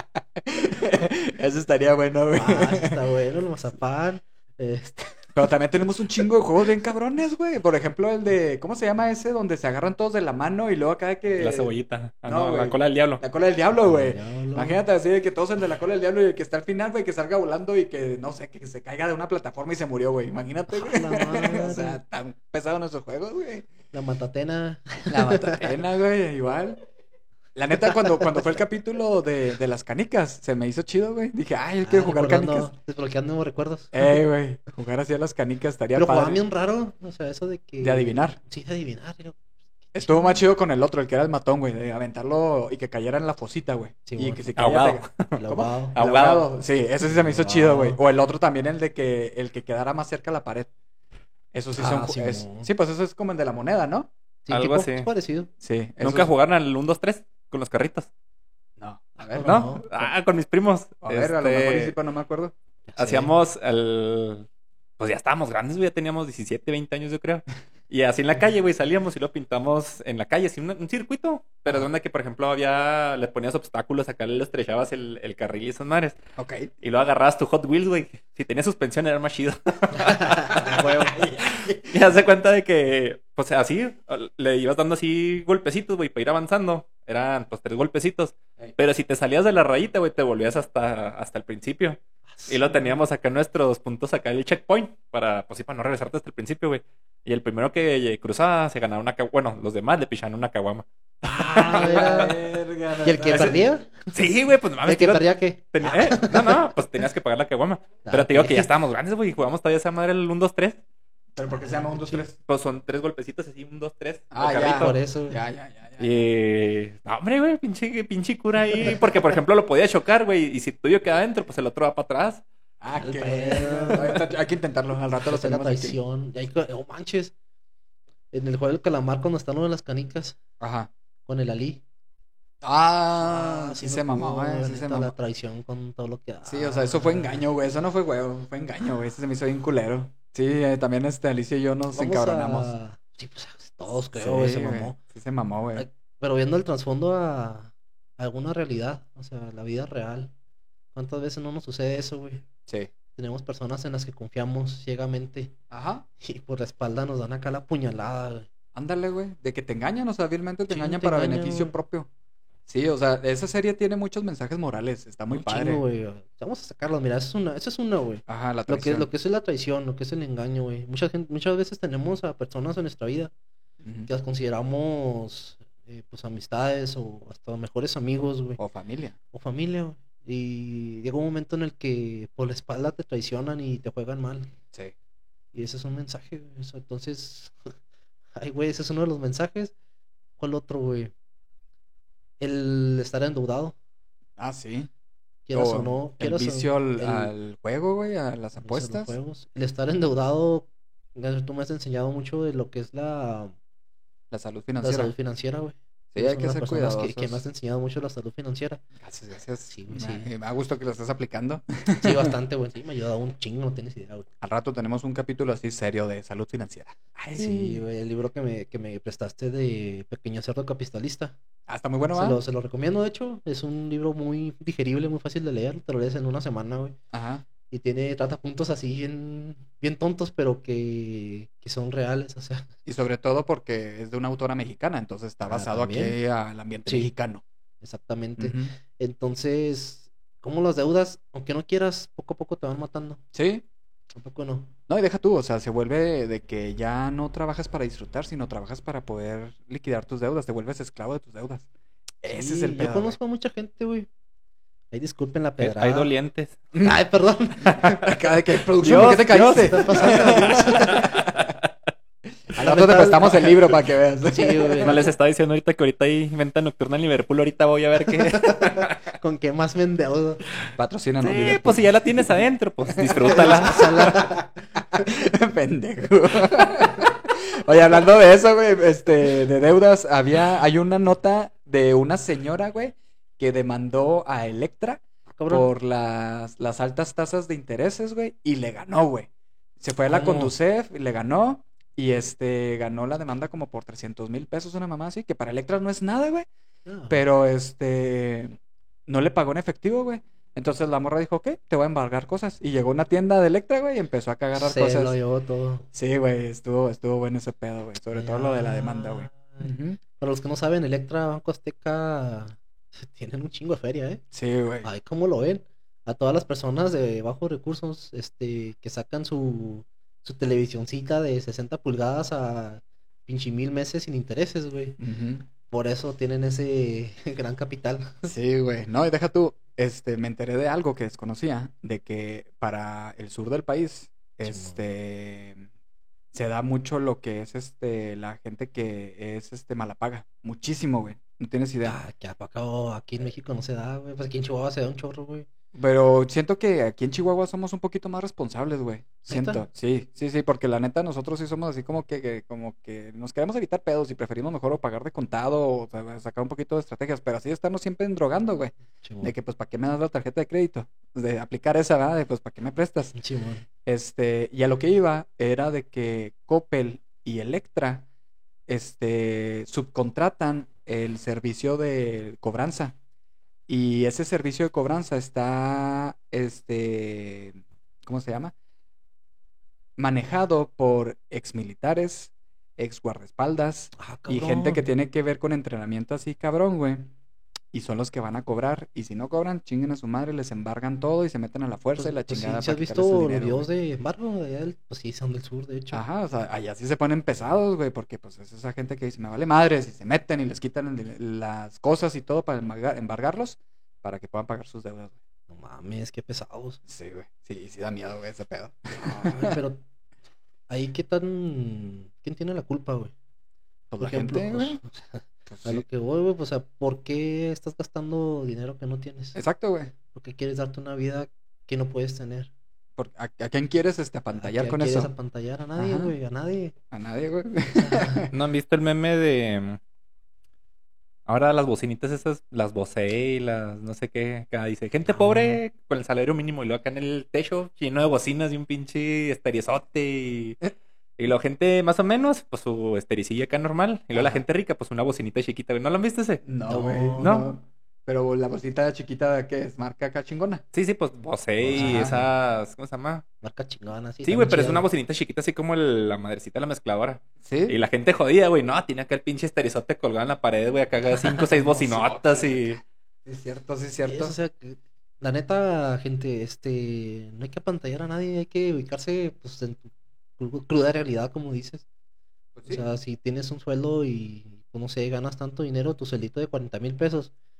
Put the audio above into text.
eso estaría bueno, güey. Ah, sí está bueno, el mazapán. Este, Pero también tenemos un chingo de juegos bien cabrones, güey. Por ejemplo, el de, ¿cómo se llama ese? Donde se agarran todos de la mano y luego cada que... La cebollita. Ah, no, no, la güey. cola del diablo. La cola del diablo, güey. diablo. Imagínate así de que todos el de la cola del diablo y el que está al final, güey, que salga volando y que, no sé, que se caiga de una plataforma y se murió, güey. Imagínate, güey. A Ah, la madre. o sea, tan pesados nuestros juegos, güey. La matatena. La matatena, güey, igual. La neta, cuando, cuando fue el capítulo de, de las canicas, se me hizo chido, güey. Dije, ay, yo quiero Ah, jugar recordando- canicas. Desbloqueando nuevos recuerdos. Ey, güey, jugar así a las canicas estaría Pero jugaban padre. bien raro. O sea, eso de que. De adivinar. Sí, de adivinar. yo- Estuvo más chido con el otro, el que era el matón, güey, de aventarlo y que cayera en la fosita, güey. Sí, y bueno. que se cayera. Ahogado. el ahogado. El Ahogado. ahogado, Sí, ese sí se me hizo chido, güey. Ahogado. O el otro también, el de que el que quedara más cerca a la pared. Eso sí son Ah, ju- sí, es- mo. sí, pues eso es como el de la moneda, ¿no? Sí, Algo tipo, así. es parecido. Sí. eso Nunca es- jugaron al 1, 2, 3 con los carritos. No. A Ah, ver, No. No. Ah, con mis primos. A ver, a lo mejor Este, y sí, pero no me acuerdo. Hacíamos el. Pues ya estábamos grandes, güey. Ya teníamos 17, 20 años, yo creo. Y así en la calle, güey, salíamos y lo pintamos en la calle, así una- un circuito. Pero de onda que, por ejemplo, había. Le ponías obstáculos, acá le estrechabas el, el carril y esas madres. Ok. Y luego agarrabas tu Hot Wheels, güey. Si tenía suspensión, era más chido. Y haz de cuenta de que, pues así, le ibas dando así golpecitos, güey, para ir avanzando. Eran, pues, tres golpecitos. Ey. Pero si te salías de la rayita, güey, te volvías hasta, hasta el principio. Y lo teníamos acá en nuestros puntos, acá el checkpoint, para, pues sí, para no regresarte hasta el principio, güey. Y el primero que cruzaba se ganaba una caguama. Bueno, los demás le pichaban una caguama. Ah, era- Verga, ¿Y el que no, perdía? Sí, güey, pues no mames. ¿El que tira- perdía qué? Ah, tenía- eh, no, no, pues tenías que pagar la caguama. Pero te digo que ya estábamos grandes, güey, y jugamos todavía esa madre el 1, 2, 3. Pero porque se llama un, dos, tres. Pues son tres golpecitos así, un, dos, tres. Ah, al ya. carrito. Por eso. Ya, ya, ya. ya. Y... No, hombre, güey, pinche, pinche cura ahí. Porque, por ejemplo, lo podía chocar, güey. Y si el tuyo queda adentro, pues el otro va para atrás. Ah, Al qué. pedo. Ahorita Hay que intentarlo, al rato lo la tenemos aquí. traición. Y ahí co- oh, manches. En el juego del calamar, cuando están lo de las canicas, Ajá. con el Ali. Ah, sí no, se mamó, la eh. Sí neta, se mamó. La traición con todo lo que da. Sí, o sea, eso fue engaño, güey. Eso no fue huevo, fue engaño, güey. Ese se me hizo bien culero. Sí, eh, también este Alicia y yo nos Vamos encabronamos. a- Sí, pues todos creo, güey, se Sí, güey. mamó. Sí, se mamó, güey. Ay. Pero viendo el trasfondo a, a alguna realidad, o sea, la vida real. ¿Cuántas veces no nos sucede eso, güey? Sí. Tenemos personas en las que confiamos ciegamente Ajá. y por la espalda nos dan acá la puñalada, güey. Ándale, güey. De que te engañan, o sea, vilmente te Sí, engañan te para engañan, beneficio güey. propio. Sí, o sea, esa serie tiene muchos mensajes morales. Está muy Un padre. chingo, güey. Vamos a sacarlo, mira, eso es una, eso es una, güey. Ajá, la Lo que, traición. lo que es la traición, lo que es el engaño, güey. Mucha gente, muchas veces tenemos a personas en nuestra vida Ujú. que las consideramos eh, pues amistades o hasta mejores amigos, güey. O familia. o familia, güey. Y llega un momento en el que por la espalda te traicionan y te juegan mal. Sí. Y ese es un mensaje, güey. O sea, entonces, ay, güey, ese es uno de los mensajes. ¿Cuál otro, güey? El estar endeudado, Ah, sí. quieras o, O no, Oh, El quieras o- vicio al, el- al juego, güey, a las a los apuestas. juegos. El estar endeudado, ya tú me has enseñado mucho de lo que es la, La salud la financiera. salud financiera, güey. Sí, eres hay que una ser persona que, que cuidadosos. me has enseñado mucho la salud financiera. Gracias, gracias. Sí, güey, sí. Me da gusto que lo estás aplicando. Sí, bastante, güey. Sí, me ha ayudado un chingo, no tienes idea, güey. Al rato tenemos un capítulo así serio de salud financiera. Ay, Sí, güey, el libro que me, que me prestaste de Pequeño Cerdo Capitalista. Ah, está muy bueno, se, ¿va? lo, se lo recomiendo, de hecho. Es un libro muy digerible, muy fácil de leer. Te lo lees en una semana, güey. Ajá. Y tiene, trata puntos así bien, bien tontos, pero que, que son reales. O sea, Y sobre todo porque es de una autora mexicana, entonces está Ah, basado aquí también. al ambiente Sí. mexicano. exactamente. Ujú. Entonces, como las deudas, aunque no quieras, poco a poco te van matando. Sí. Tampoco no. No, y deja tú, o sea, se vuelve de que ya no trabajas para disfrutar, sino trabajas para poder liquidar tus deudas, te vuelves esclavo de tus deudas. Ese es Sí, el pedo. Yo güey. conozco a mucha gente, güey. Ahí disculpen la Eh, pedrada. Hay dolientes. Ay, perdón. Cada que hay producción, ¿por qué te Dios, caíste? estás pasando. Al rato te prestamos el libro para que veas. Sí, güey. Pues No les estaba diciendo ahorita que ahorita hay venta nocturna en Liverpool. Ahorita voy a ver qué. Con qué más me endeudo. Patrocina, no Sí, pues si ya la tienes adentro, pues disfrútala. Pendejo. Oye, hablando de eso, güey, este, de deudas, había, hay una nota de una señora, güey, que demandó a Electra Cabrón. por las, las altas tasas de intereses, güey, y le ganó, güey. Se fue a la ¿Cómo? Conducef, le ganó, y este, ganó la demanda como por 300 mil pesos, una mamá así, que para Electra no es nada, güey. No. Pero este no le pagó en efectivo, güey. Entonces la morra dijo, ¿qué? Te voy a embargar cosas. Y llegó a una tienda de Electra, güey, y empezó a cagar Se cosas. lo llevó todo. Sí, güey, estuvo, estuvo bueno ese pedo, güey. Sobre todo lo de la demanda, güey. Ay. Para los que no saben, Electra, Banco Azteca, tienen un chingo de feria, ¿eh? Sí, güey. Ay, ¿cómo lo ven? A todas las personas de bajos recursos, este, que sacan su, su televisioncita de 60 pulgadas a pinche mil meses sin intereses, güey. Ujú. Por eso tienen ese gran capital. Sí, güey. No, y deja tú, este, me enteré de algo que desconocía, de que para el sur del país, este, se da mucho lo que es, este, la gente que es, este, malapaga. Muchísimo, güey. No tienes idea. Ah, que a poco aquí en México no se da, güey. Pues aquí en Chihuahua se da un chorro, güey. Pero siento que aquí en Chihuahua somos un poquito más responsables, güey. ¿Neta? Siento, sí, sí, sí, porque la neta nosotros sí somos así como que, que- como que nos queremos evitar pedos y preferimos mejor o pagar de contado o sa- sacar un poquito de estrategias, pero así estarnos siempre endrogando, güey. Chimón. De que pues para qué me das la tarjeta de crédito, de aplicar esa, ¿verdad? De pues para qué me prestas. Chimón. Este, y a lo que iba era de que Coppel y Electra, este, subcontratan el servicio de cobranza. Y ese servicio de cobranza está, este, ¿cómo se llama? Manejado por exmilitares, ex guardaespaldas Ah, y gente que cabrón. tiene que ver con entrenamiento así, cabrón, güey. Y son los que van a cobrar. Y si no cobran, chinguen a su madre, les embargan todo y se meten a la fuerza y la Pues- pues sí, chingada. ¿sí para has visto quitarles el los dinero, güey. videos de embargo? de allá del- Pues sí, son del sur, de hecho. Ajá, o sea, allá sí se ponen pesados, güey, porque pues es esa gente que dice, me vale madres, y se meten y les quitan el- las cosas y todo para embarga- embargarlos, para que puedan pagar sus deudas, güey. No mames, qué pesados. Sí, güey, sí, sí da miedo, güey, ese pedo. Ay, pero ahí qué tan... ¿Quién tiene la culpa, güey? Pues Por la ejemplo, gente, pues, güey, pues, a lo sí. que voy, güey, pues, o sea, ¿por qué estás gastando dinero que no tienes? Exacto, güey. ¿Por qué quieres darte una vida que no puedes tener? Por- ¿A, a quién quieres este apantallar ¿A con qué eso? ¿Quieres apantallar a nadie, Ajá. güey? A nadie. A nadie, güey. ¿No han visto el meme de. mm, Ahora las bocinitas esas, las vocé y las no sé qué. Acá dice, gente Ah. pobre con el salario mínimo y luego acá en el techo lleno de bocinas y un pinche estereozote y. Y la gente más o menos, pues su estericilla acá normal. Y luego la Ajá. gente rica, pues una bocinita chiquita, güey. ¿No lo han visto ese? No, No, güey, no. no. Pero la bolsita chiquita que es marca acá chingona. Sí, sí, pues vocé y Ajá. esas. ¿Cómo se llama? Marca chingona, sí. Sí, güey, pero es una bocinita chiquita, así como el- la madrecita de la mezcladora. Sí. Y la gente jodida, güey, no, tiene acá el pinche estereozote colgado en la pared, güey, acá cada cinco o seis bocinotas y... Sí, es cierto, sí, es ¿cierto? cierto. o sea, que- la neta, gente, este... No hay que apantallar a nadie, hay que ubicarse, pues, en tu cru- cruda realidad, como dices. Pues O sí. sea, si tienes un sueldo y, pues, no sé, ganas tanto dinero, tu sueldito de 40 mil pesos,